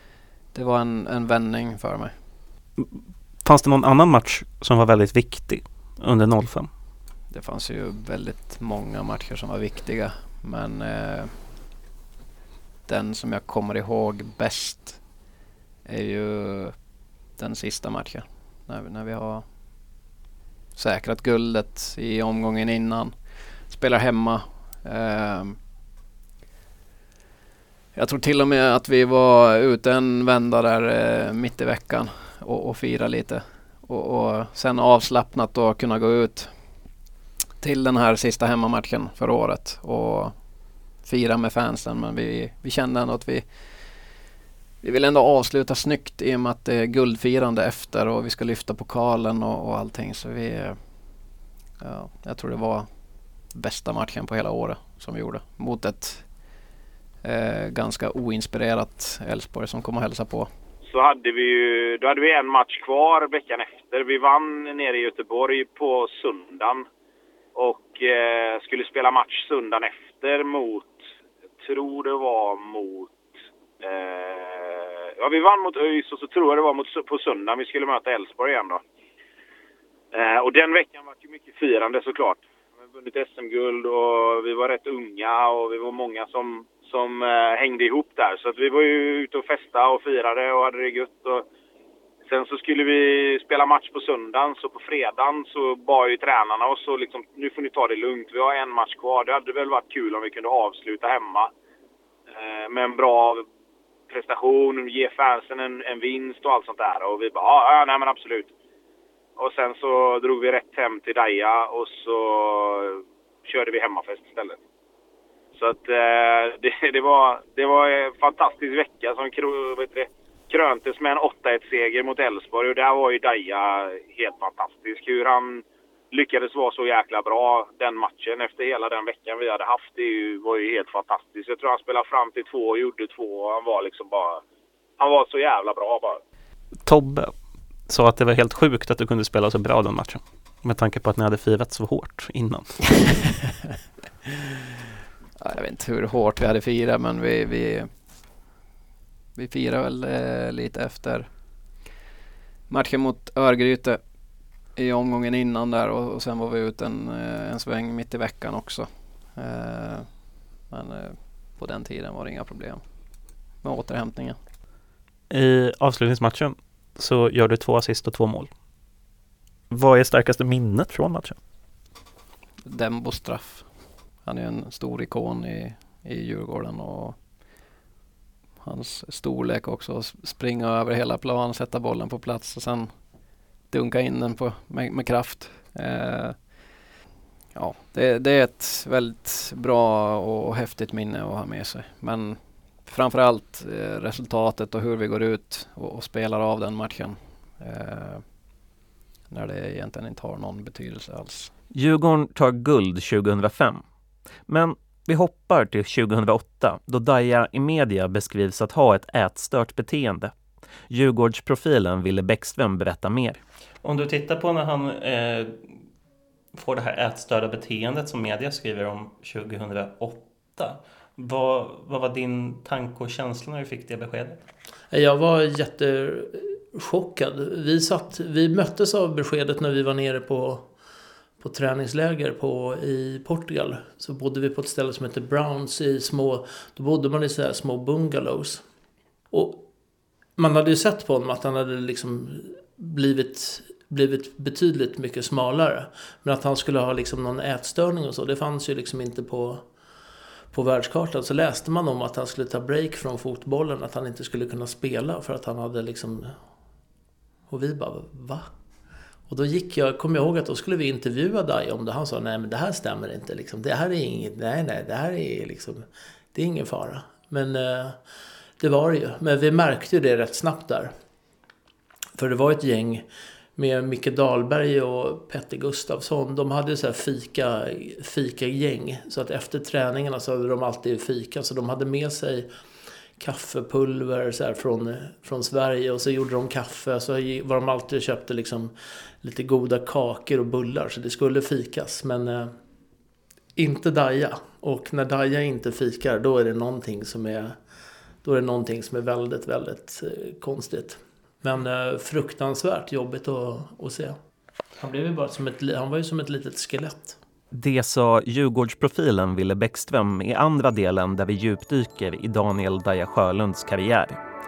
det var en, en vändning för mig. Fanns det någon annan match som var väldigt viktig under 05? Det fanns ju väldigt många matcher som var viktiga. Men eh, den som jag kommer ihåg bäst är ju den sista matchen. När, vi- när vi har säkrat guldet i omgången innan. Spelar hemma. Eh, jag tror till och med att vi var ute en vända där eh, mitt i veckan och, och fira lite. Och, och sen avslappnat då kunna gå ut till den här sista hemmamatchen för året och fira med fansen. Men vi, vi kände ändå att vi, vi vill ändå avsluta snyggt i och med att det är guldfirande efter och vi ska lyfta pokalen och, och allting. Så vi, eh, ja, jag tror det var bästa matchen på hela året som vi gjorde mot ett eh, ganska oinspirerat Elfsborg som kom och hälsade på. så hade vi ju, då hade vi en match kvar veckan efter. Vi vann nere i Göteborg på söndagen och eh, skulle spela match söndagen efter mot, jag tror det var mot, eh, ja vi vann mot ÖIS och så tror jag det var mot, på söndagen vi skulle möta Elfsborg igen då. Eh, och den veckan var ju mycket firande såklart. Vi har vunnit SM-guld och vi var rätt unga och vi var många som, som eh, hängde ihop där. Så att vi var ju ute och festa och firade och hade det gött. Och sen så skulle vi spela match på söndagen, så på fredagen så bad ju tränarna oss och liksom, nu får ni ta det lugnt. Vi har en match kvar. Det hade väl varit kul om vi kunde avsluta hemma eh, med en bra prestation, ge fansen en, en vinst och allt sånt där. Och vi bara, ja, nej men absolut. Och sen så drog vi rätt hem till Daja och så körde vi hemmafest istället. Så att eh, det, det, var, det var en fantastisk vecka som kro, vet det, kröntes med en 8-1-seger mot Elfsborg och där var ju Daja helt fantastisk. Hur han lyckades vara så jäkla bra den matchen efter hela den veckan vi hade haft. Det ju- var ju helt fantastiskt. Jag tror han spelade fram till två och gjorde två och han var liksom bara... Han var så jävla bra bara. Tobbe sa att det var helt sjukt att du kunde spela så bra den matchen. Med tanke på att ni hade firat så hårt innan. Ja, jag vet inte hur hårt vi hade firat men vi, vi, vi firade väl eh, lite efter matchen mot Örgryte i omgången innan där och, och sen var vi ute en, eh, en sväng mitt i veckan också. Eh, Men eh, på den tiden var det inga problem med återhämtningen. I avslutningsmatchen så gör du två assist och två mål. Vad är starkaste minnet från matchen? Dembo straff. Han är en stor ikon i, i Djurgården och hans storlek också. Springa över hela plan, sätta bollen på plats och sen dunka in den på, med, med kraft. Eh, ja, det, det, är ett väldigt bra och häftigt minne att ha med sig. Men framförallt eh, resultatet och hur vi går ut och, och spelar av den matchen. Eh, när det egentligen inte har någon betydelse alls. Djurgården tar guld 2005. Men vi hoppar till 2008 då Daja i media beskrivs att ha ett ätstört beteende. Djurgårdsprofilen Ville Bäckström berättar mer. Om du tittar på när han eh, får det här ätstörda beteendet som media skriver om 2008. Vad, vad var din tanke och känsla när du fick det beskedet? Jag var jättechockad. Vi, satt, vi möttes av beskedet när vi var nere på, på träningsläger på, i Portugal. Så bodde vi på ett ställe som heter Browns i små... Då bodde man i så här små bungalows. Och man hade ju sett på honom att han hade liksom blivit, blivit betydligt mycket smalare. Men att han skulle ha liksom någon ätstörning och så, det fanns ju liksom inte på, på världskartan. Så läste man om att han skulle ta break från fotbollen, att han inte skulle kunna spela för att han hade liksom... Och vi bara, va? Och då gick jag, kom jag ihåg att då skulle vi intervjua dig om det. Han sa, nej men det här stämmer inte liksom. Det här är inget, nej nej, det här är liksom, det är ingen fara. Men eh, det var det ju. Men vi märkte ju det rätt snabbt där. För det var ett gäng med Micke Dahlberg och Petter Gustafsson. De hade så här fika, fika gäng. Så att efter träningarna så hade de alltid fika. Så de hade med sig kaffepulver så här, från, från Sverige och så gjorde de kaffe. Så var de alltid och köpte liksom lite goda kakor och bullar. Så det skulle fikas. Men eh, inte Daja. Och när Daja inte fikar då är det någonting som är, då är, det någonting som är väldigt, väldigt eh, konstigt. Men eh, fruktansvärt jobbigt att, att se. Han, blev ju bara som ett, han var ju som ett litet skelett. Det sa Djurgårdsprofilen Ville Bäckström i andra delen där vi djupdyker i Daniel Daja Sjölunds karriär.